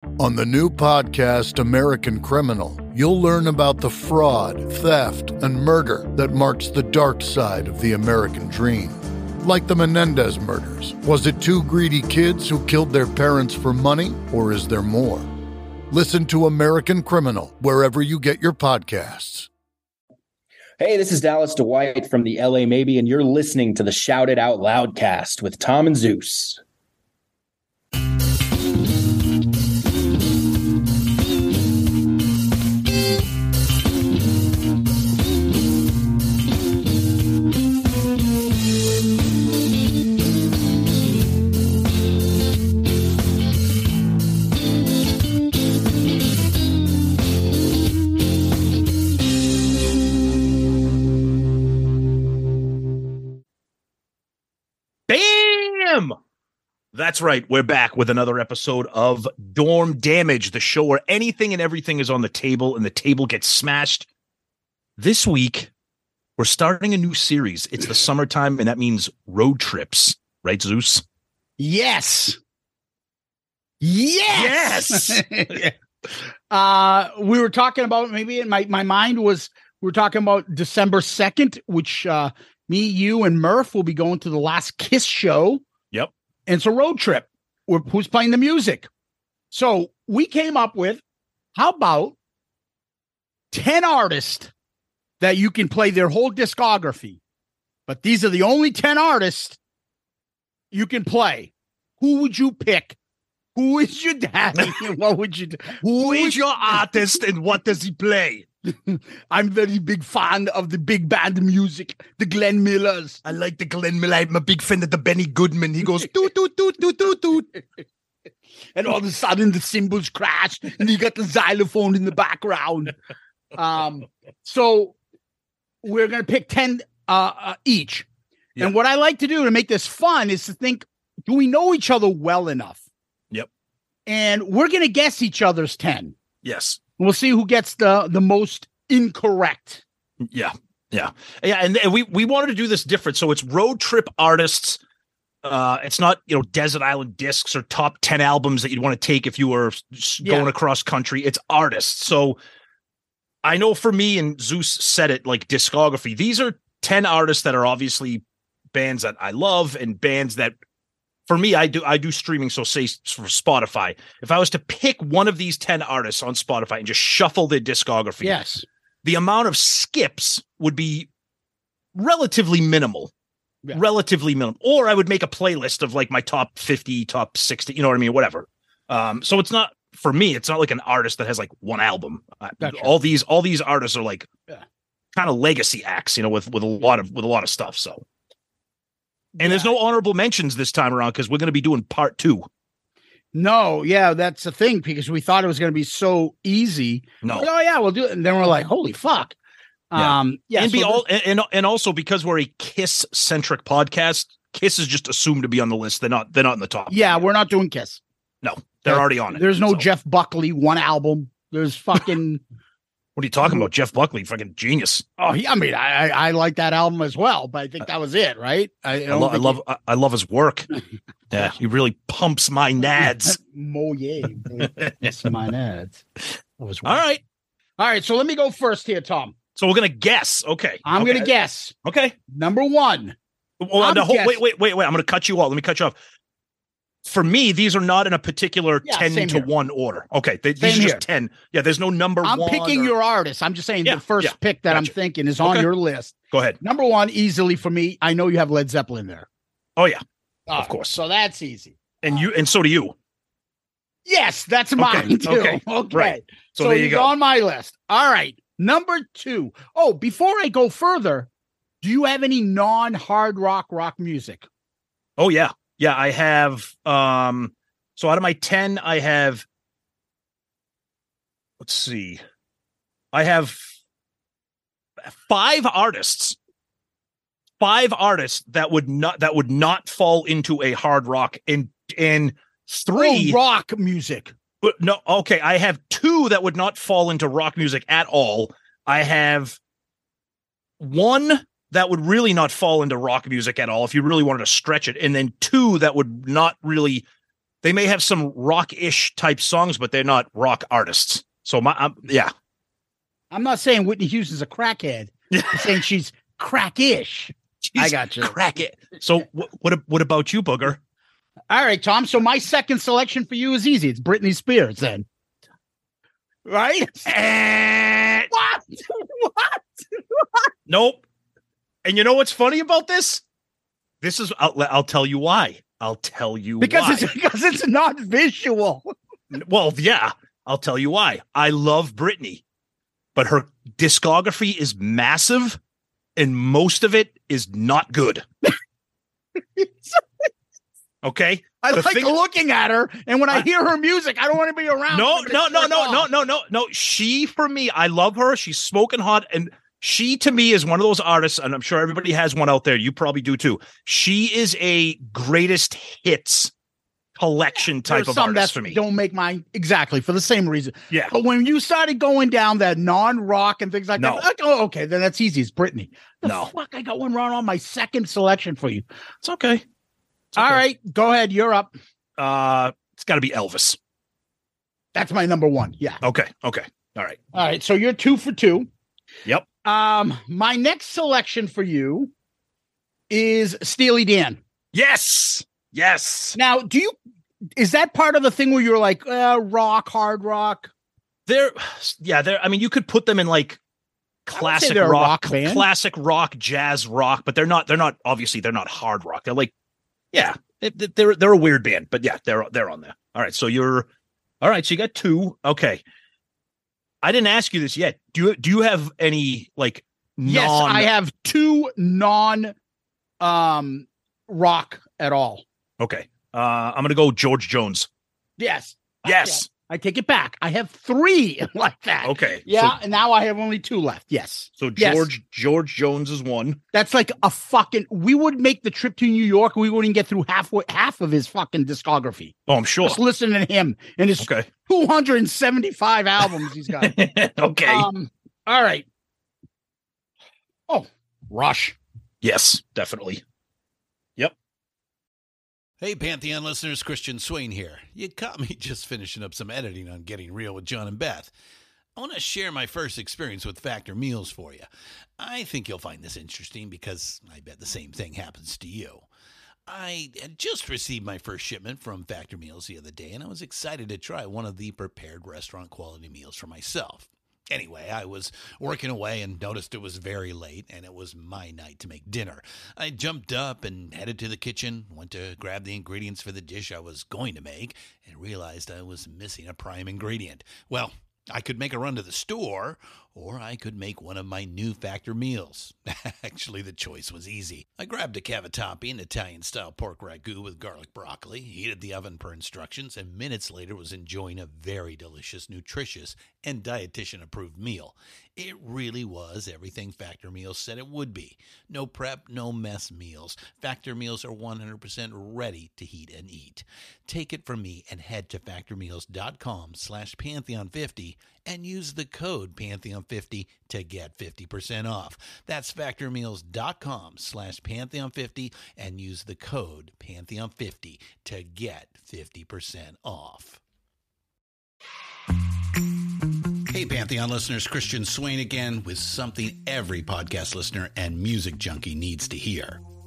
On the new podcast, American Criminal, you'll learn about the fraud, theft, and murder that marks the dark side of the American dream. Like the Menendez murders. Was it two greedy kids who killed their parents for money, or is there more? Listen to American Criminal wherever you get your podcasts. Hey, this is Dallas Dwight from the LA Maybe, and you're listening to the Shout It Out Loud cast with Tom and Zeus. Bam! That's right. We're back with another episode of Dorm Damage, the show where anything and everything is on the table and the table gets smashed. This week, we're starting a new series. It's the summertime, and that means road trips, right, Zeus? Yes. Yes. uh, we were talking about maybe in my, my mind was we were talking about December 2nd, which uh, me, you, and Murph will be going to the last Kiss show. Yep. And it's a road trip. We're, who's playing the music? So we came up with how about 10 artists that you can play their whole discography, but these are the only 10 artists you can play. Who would you pick? Who is your daddy? and what would you do? Who is your artist and what does he play? I'm very big fan of the big band music, the Glenn Millers. I like the Glenn Miller. I'm a big fan of the Benny Goodman. He goes toot toot toot toot toot toot. And all of a sudden the cymbals crash and you got the xylophone in the background. Um, so we're going to pick 10 uh, uh, each. Yeah. And what I like to do to make this fun is to think do we know each other well enough? Yep. And we're going to guess each other's 10. Yes. We'll see who gets the the most incorrect. Yeah. Yeah. Yeah. And, and we we wanted to do this different. So it's road trip artists. Uh, it's not you know desert island discs or top ten albums that you'd want to take if you were s- Yeah. going across country. It's artists. So I know for me and Zeus said it like discography. These are ten artists that are obviously bands that I love and bands that for me I do I do streaming. So say s- for Spotify, if I was to pick one of these ten artists on Spotify and just shuffle their discography, Yes. the amount of skips would be relatively minimal. Yeah. Relatively minimal. Or I would make a playlist of like my top 50, top 60, you know what I mean? Whatever. Um, so it's not for me, it's not like an artist that has like one album. I- Gotcha. All these all these artists are like Yeah. kind of legacy acts, you know, with with a lot of with a lot of stuff. So and there's no honorable mentions this time around because we're gonna be doing part two. No, yeah, that's the thing because we thought it was going to be so easy. No. Like, oh yeah, we'll do it, and then we're like, holy fuck. Yeah. Um, yeah, and be so all and, and and also because we're a Kiss centric podcast, Kiss is just assumed to be on the list. They're not. They're not in the top. this- yeah, we're not doing Kiss. they're yeah, already on it. There's no So, Jeff Buckley one album. There's fucking What are you talking about, Jeff Buckley? Fucking genius. oh, he, I mean, I, I I like that album as well, but I think that was it, right? I, I, don't lo- I think love. I, I love his work. yeah, he really pumps my nads. Mo yeah, it's my ads. That was All all right. right. All right, so let me go first here, Tom. So we're gonna guess. Okay. I'm Okay. gonna guess Okay. number one. Well, I'm no, hold, wait, guessing. wait, wait, wait. I'm gonna cut you off. Let me cut you off. For me, these are not in a particular Yeah, ten same to here. one order. Okay, they, these Same are here. just ten. Yeah, there's no number. I'm one picking or- your artist. I'm just saying Yeah, the first yeah, pick that I'm gotcha. thinking is on Okay. your list. Go ahead. Number one, easily for me. I know you have Led Zeppelin there. Oh yeah, All right, course. So that's easy. and you, and so do you. Yes, that's mine too. okay, Okay. right. So, there you he's go. on my list. All right. Number two. Oh, before I go further, do you have any non-hard rock rock music? Oh yeah. Yeah, I have um so out of my 10 I have let's see. I have five artists. Five artists that would not that would not fall into a hard rock and and three Oh, rock music. but no, okay. I have two that would not fall into rock music at all. I have one that would really not fall into rock music at all if you really wanted to stretch it. And then two that would not really they may have some rock-ish type songs, but they're not rock artists. So my I'm, yeah. I'm not saying Whitney Houston's a crackhead. I'm saying she's crackish. I Jeez, got you. Crack it. So wh- what a- what about you, Booger? All right, Tom. So my second selection for you is easy. It's Britney Spears, then. Right? Eh. what? what? Nope. And you know what's funny about this? This is I'll, I'll tell you why. I'll tell you Because why. it's because it's not visual. well, yeah, I'll tell you why. I love Britney, but her discography is massive, and most of it is not good. Okay. I The like thing- looking at her, and when I, I- hear her music, I don't want to be around. No, her, but no, it's no, like, no, oh. no, no, no, no. She for me, I love her. She's smoking hot, and she to me is one of those artists, and I'm sure everybody has one out there. You probably do too. She is a greatest hits collection There are type of some artist that for me. don't make mine exactly for the same reason. Yeah. But when you started going down that non-rock and things like No. that, like, oh, okay, then that's easy. It's Britney. The No. fuck, I got one wrong on my second selection for you. It's okay. It's All okay. right, go ahead. You're up. Uh, it's got to be Elvis. That's my number one. Yeah. Okay. Okay. All right. All right. So you're two for two. Yep. Um, my next selection for you is Steely Dan. Yes. Yes. Now, do you is that part of the thing where you're like uh, rock, hard rock? They're yeah, they're I mean you could put them in like say classic they're a rock, rock band. classic rock, jazz rock, but they're not they're not obviously they're not hard rock. They're like yeah, they- they- they're they're a weird band, but yeah, they're they're on there. All right, so you're All right, so you got two. Okay. I didn't ask you this yet. Do you do you have any like non Yes, I have two non um rock at all. Okay. Uh I'm going to go George Jones. Yes. Fuck Yes. Oh, yeah. I take it back. I have three like that. Okay. Yeah, So, and now I have only two left. Yes. so Yes. George George Jones is one. That's like a fucking we would make the trip to New York and we wouldn't get through half half of his fucking discography. Oh, I'm sure. Just listening to him and his Okay. 275 albums he's got. okay. Um all right. Oh, Rush. yes, definitely. Hey, Pantheon listeners, Christian Swain here. You caught me just finishing up some editing on Getting Real with John and Beth. I want to share my first experience with Factor Meals for you. I think you'll find this interesting because I bet the same thing happens to you. I had just received my first shipment from Factor Meals the other day, and I was excited to try one of the prepared restaurant quality meals for myself. Anyway, I was working away and noticed it was very late, and it was my night to make dinner. I jumped up and headed to the kitchen, went to grab the ingredients for the dish I was going to make, and realized I was missing a prime ingredient. Well, I could make a run to the store, or I could make one of my new factor meals. Actually, the choice was easy. I grabbed a cavatappi, an Italian style pork ragu with garlic broccoli, heated the oven per instructions, and minutes later was enjoying a very delicious, nutritious, and dietitian approved meal. It really was everything Factor Meals said it would be. No prep, no mess meals. Factor Meals are 100% ready to heat and eat. Take it from me and head to factormeals.com slash pantheon50 and use the code pantheon50 to get 50% off. That's factormeals.com slash pantheon50 and use the code pantheon50 to get 50% off. Hey, Pantheon listeners, Christian Swain again with something every podcast listener and music junkie needs to hear.